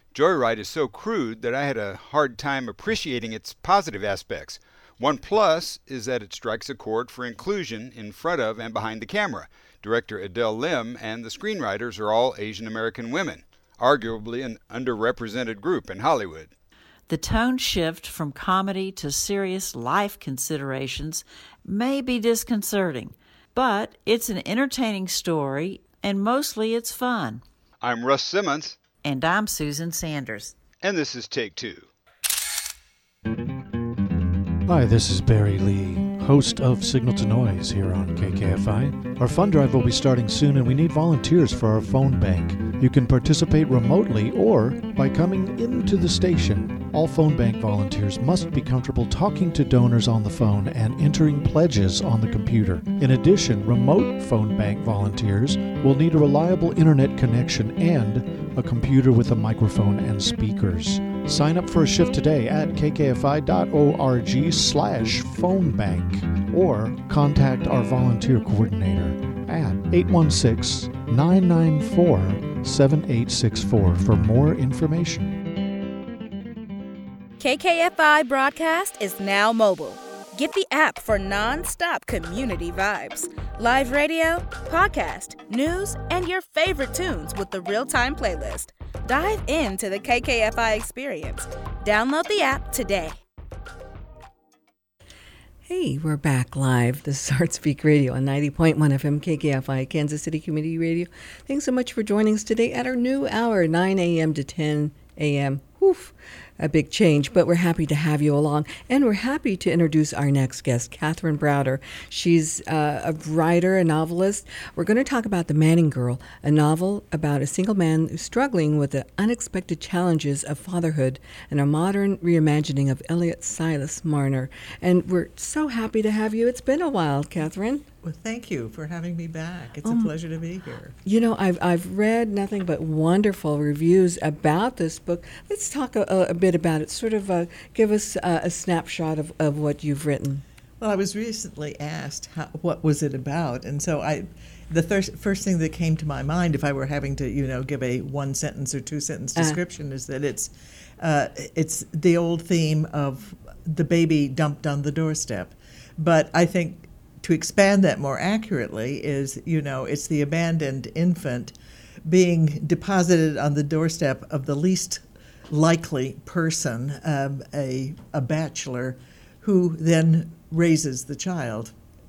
Joyride is so crude that I had a hard time appreciating its positive aspects. One plus is that it strikes a chord for inclusion in front of and behind the camera. Director Adele Lim and the screenwriters are all Asian American women, arguably an underrepresented group in Hollywood. The tone shift from comedy to serious life considerations may be disconcerting, but it's an entertaining story and mostly it's fun. I'm Russ Simmons. And I'm Susan Sanders. And this is Take Two. Hi, this is Barry Lee, host of Signal to Noise here on KKFI. Our fund drive will be starting soon, and we need volunteers for our phone bank. You can participate remotely or by coming into the station. All phone bank volunteers must be comfortable talking to donors on the phone and entering pledges on the computer. In addition, remote phone bank volunteers will need a reliable internet connection and a computer with a microphone and speakers. Sign up for a shift today at kkfi.org slash phonebank or contact our volunteer coordinator at 816-994-7864 for more information. KKFI Broadcast is now mobile. Get the app for non-stop community vibes. Live radio, podcast, news, and your favorite tunes with the real-time playlist. Dive into the KKFI experience. Download the app today. Hey, we're back live. This is Artspeak Radio on 90.1 FM KKFI, Kansas City Community Radio. Thanks so much for joining us today at our new hour, 9 a.m. to 10 a.m. Woof a big change, but we're happy to have you along. And we're happy to introduce our next guest, Catherine Browder. She's uh, a writer, a novelist. We're going to talk about The Manning Girl, a novel about a single man struggling with the unexpected challenges of fatherhood and a modern reimagining of Eliot Silas Marner. And we're so happy to have you. It's been a while, Catherine. Well, thank you for having me back. It's um, a pleasure to be here. You know, I've, I've read nothing but wonderful reviews about this book. Let's talk a, a bit about it. Sort of uh, give us uh, a snapshot of, of what you've written. Well, I was recently asked how, what was it about, and so I, the thir- first thing that came to my mind, if I were having to, you know, give a one sentence or two sentence uh. description, uh. is that it's, uh, it's the old theme of the baby dumped on the doorstep, but I think to expand that more accurately is, you know, it's the abandoned infant being deposited on the doorstep of the least likely person, um, a, a bachelor, who then raises the child,